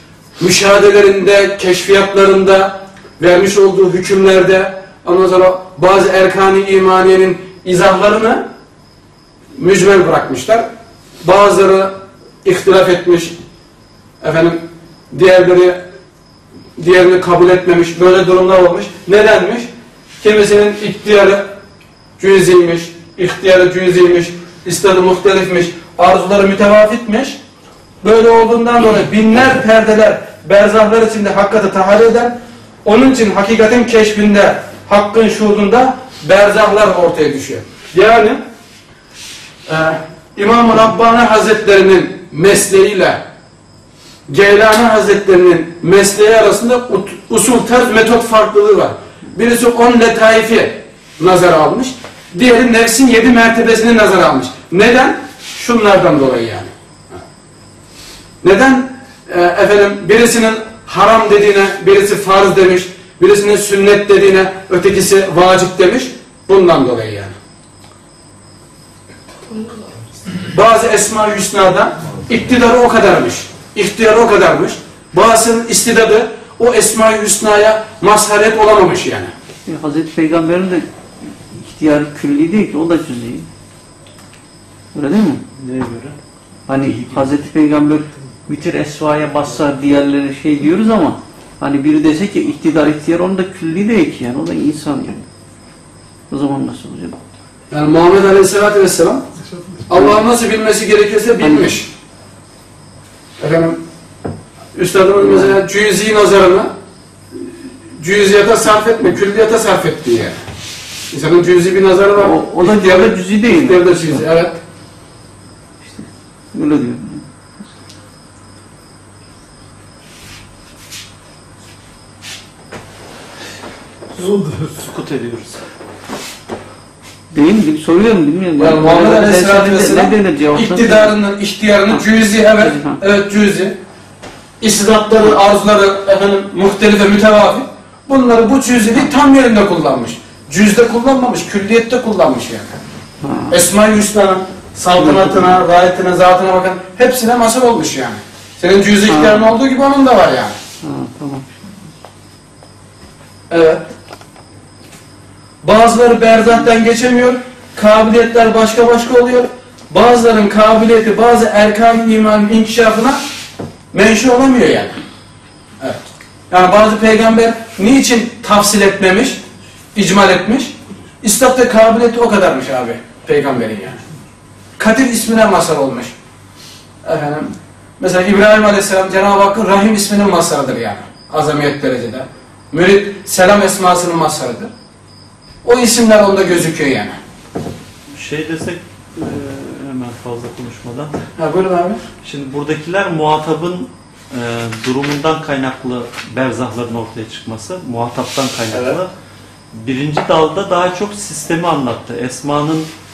müşahedelerinde, keşfiyatlarında, vermiş olduğu hükümlerde ondan sonra bazı erkan-ı imaniyenin izahlarını mücmel bırakmışlar. Bazıları ihtilaf etmiş, efendim diğerleri diğerini kabul etmemiş, böyle durumlar olmuş. Nedenmiş? Kimisinin ihtiyarı cüziymiş, ihtiyarı cüziymiş, istadı muhtelifmiş, arzuları mütevafitmiş. Böyle olduğundan dolayı binler perdeler, berzahlar içinde hakikati tahayyül eder. Onun için hakikatin keşfinde, hakkın şuhudunda berzahlar ortaya düşüyor. Yani e, İmam-ı Rabbani Hazretlerinin mesleğiyle Geylani Hazretlerinin mesleği arasında usul, tarz, metot farklılığı var. Birisi on letaifi nazar almış. Diğeri nefsin yedi mertebesini nazar almış. Neden? Şunlardan dolayı yani. Neden? Ee, efendim birisinin haram dediğine birisi farz demiş, birisinin sünnet dediğine ötekisi vacip demiş. Bundan dolayı yani. Bazı Esma-i Hüsna'da iktidarı o kadarmış. İhtiyarı o kadarmış. Bazısının istidadı o Esma-i Hüsna'ya mazharet olamamış yani. E, Hazreti Peygamber'in de ihtiyarı külli değil ki, o da cüz'i. Öyle değil mi? Neye göre? Hani Hazreti Peygamber bitir esvaya bassa diğerleri şey diyoruz ama hani biri dese ki iktidar ihtiyar onun da külli değil ki yani o da insan yani. O zaman nasıl olacak? Yani Muhammed Aleyhisselatü Vesselam Allah'ın nasıl bilmesi gerekirse bilmiş. Efendim Üstadımın mesela cüzi nazarını cüziyata sarf etme, külliyata sarf etti yani. İnsanın cüzi bir nazarı var. O, o da, da cüz'i değil da cüzi, evet. Öyle diyor. Sukut ediyoruz. Değil mi? Soruyorum bilmiyorum. Yani Muhammed Aleyhisselatü Vesselam iktidarının, ihtiyarının cüzi evet, evet cüzi. İstidatları, arzuları efendim muhtelif ve mütevafi. Bunları bu cüzili tam yerinde kullanmış. Cüzde kullanmamış, külliyette kullanmış yani. Esma-i Hüsna'nın saltanatına, gayetine, zatına bakın hepsine masal olmuş yani. Senin cüz ihtiyarın olduğu gibi onun da var yani. Ha, tamam. Evet. Bazıları berzahtan geçemiyor. Kabiliyetler başka başka oluyor. Bazıların kabiliyeti bazı erkan imanın inkişafına menşe olamıyor yani. Evet. Yani bazı peygamber niçin tafsil etmemiş, icmal etmiş? İslam'da kabiliyeti o kadarmış abi peygamberin yani. Kadir ismine masal olmuş. Efendim, mesela İbrahim Aleyhisselam Cenab-ı Hakk'ın Rahim isminin mazharıdır yani. Azamiyet derecede. Mürit selam esmasının mazharıdır. O isimler onda gözüküyor yani. Şey desek e, hemen fazla konuşmadan. Ha buyurun abi. Şimdi buradakiler muhatabın e, durumundan kaynaklı berzahların ortaya çıkması, muhataptan kaynaklı. Evet. Birinci dalda daha çok sistemi anlattı. Esmanın